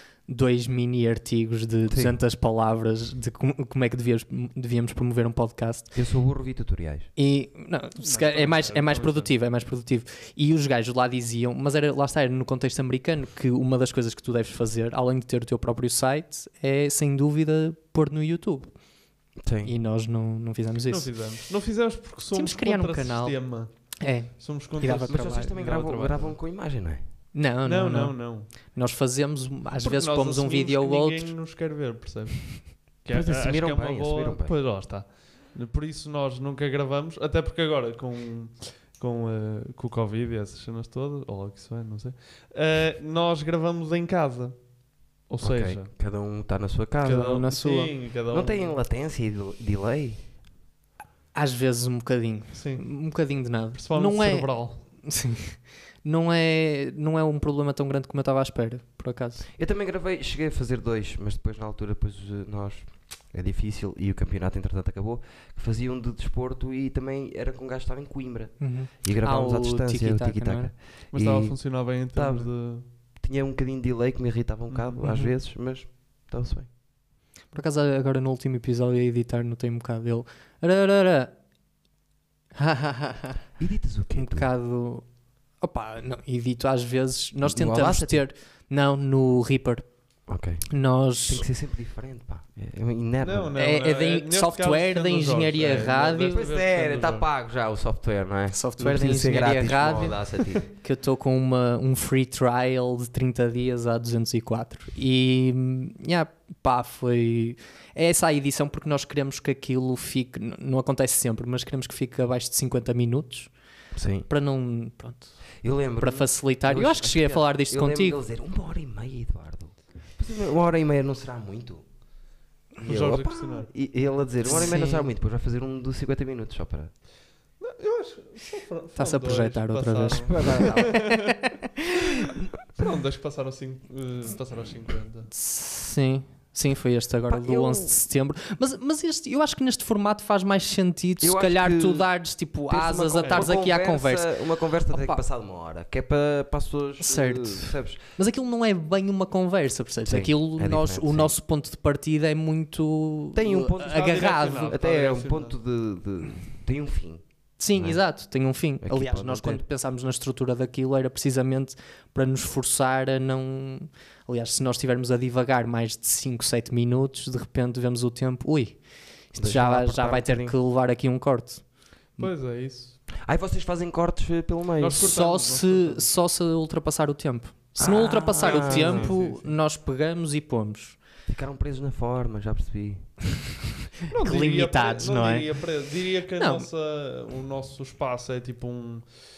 dois mini artigos de 200 palavras de com- como é que devias- devíamos promover um podcast. Eu sou burro, vi tutoriais. E não, se Não, calhar é tá mais, certo, é mais tá produtivo, é mais produtivo. E os gajos lá diziam, mas era, lá está, era no contexto americano, que uma das coisas que tu deves fazer, além de ter o teu próprio site, é sem dúvida pôr no YouTube. Sim. E nós não, não fizemos Não isso. fizemos. Não fizemos porque somos Temos que criar um contra canal. sistema. É. Somos E contra dava Mas vocês trabalho, também dava gravam, trabalho. gravam com imagem, não é? Não, Não, não, não. não, não. Nós fazemos, às Porque vezes nós pomos um assumimos vídeo ou que outro. Ninguém nos quer ver, percebes? é, ah, Pois, acho assumiram uma bem, assumiram bem. Pois, lá está. Por isso nós nunca gravamos, até porque agora com, com, eh, com o Covid e essas cenas todas, ou lá o que isso é, não sei, eh, nós gravamos em casa. Ou Ok, seja, Cada um está na sua casa. Cada um tá na sua. Sim, cada um. Não têm latência e del- delay? Às vezes um bocadinho. Sim. Um bocadinho de nada. Principalmente Não é, cerebral. sim. não é não é um problema tão grande como eu estava à espera, por acaso. Eu também gravei, cheguei a fazer dois, mas depois na altura depois eh, nós é difícil e o campeonato entretanto acabou. que Fazia um de desporto e também era com um gajo que estava em Coimbra Uhum. e gravávamos Ah, à o distância o tiki-taka, não tiki-taka. é? Mas estava a E- funcionar bem tá em termos de. Tinha um bocadinho de delay que me irritava um bocado às Uhum. vezes, mas estava-se bem. Por acaso agora no último episódio a editar notei um bocado dele. Ararara. Editas o quê? um tu? bocado. Opa, não, edito às vezes. Nós No tentamos Audacity? ter. Não, no Reaper. Ok. Tem Nós. que ser sempre diferente, pá. É é inerte. Não, não, É- não, é de neste caso depende software, de dos jogos, engenharia é, desta rádio. vez Pois depende é, dos está jogos. pago já o software, não é? Software de engenharia rádio. que eu estou com uma, um free trial de 30 dias a 204. E hum, yeah, pá, foi. É essa a edição porque nós queremos que aquilo fique. n- Não acontece sempre, mas queremos que fique abaixo de 50 minutos Sim. para não. Pronto, Eu lembro. para facilitar. eu Eu acho que cheguei a falar disto eu lembro contigo. dele dizer uma hora e meia, Eduardo. Mas uma- Uma hora e meia não será muito. E Os eu, jogos a "Opá", questionar. e ele a dizer, uma hora e meia não Sim. será muito, depois vai fazer um de 50 minutos só para. Eu acho. só foram- Está-se foram a projetar dois que outra vez. passaram- Foram dois que passaram, cinco, eh, passaram aos 50. Sim. Sim, foi este agora Pá, do eu- 11 de setembro. Mas, mas este, eu acho que neste formato faz mais sentido Eu se acho calhar que tu dares tipo Ter-se uma asas con- a estares uma aqui à conversa. Uma conversa tem que Opa. passar de uma hora, que é para, para as pessoas. eh, Certo. percebes? Mas aquilo não é bem uma conversa, percebes? Sim, aquilo é nós, diferente, o sim. nosso ponto de partida é muito eh, Tem um ponto de Não, assim, agarrado. partida. Até é um parece, ponto de, de- Tem um fim. Sim, não é? exato, tem um fim. Aqui Aliás, pode não ter. nós quando pensámos na estrutura daquilo era precisamente para nos forçar a não. Aliás, se nós estivermos a divagar mais de 5, 7 minutos, de repente vemos o tempo, ui, isto Deixa lá já, apertar já vai um ter bocadinho. que levar aqui um corte. Pois é, isso. Aí vocês fazem cortes eh, pelo meio. Nós- cortamos, Só nós se, cortamos. só se ultrapassar o tempo. Se não Ah, ultrapassar sim, o sim, tempo, sim, sim. nós pegamos e pomos. Ficaram presos na forma, já percebi. Não Que diria limitados, pre- não é? Diria, pre- diria que a Não. nossa- o nosso espaço é tipo um,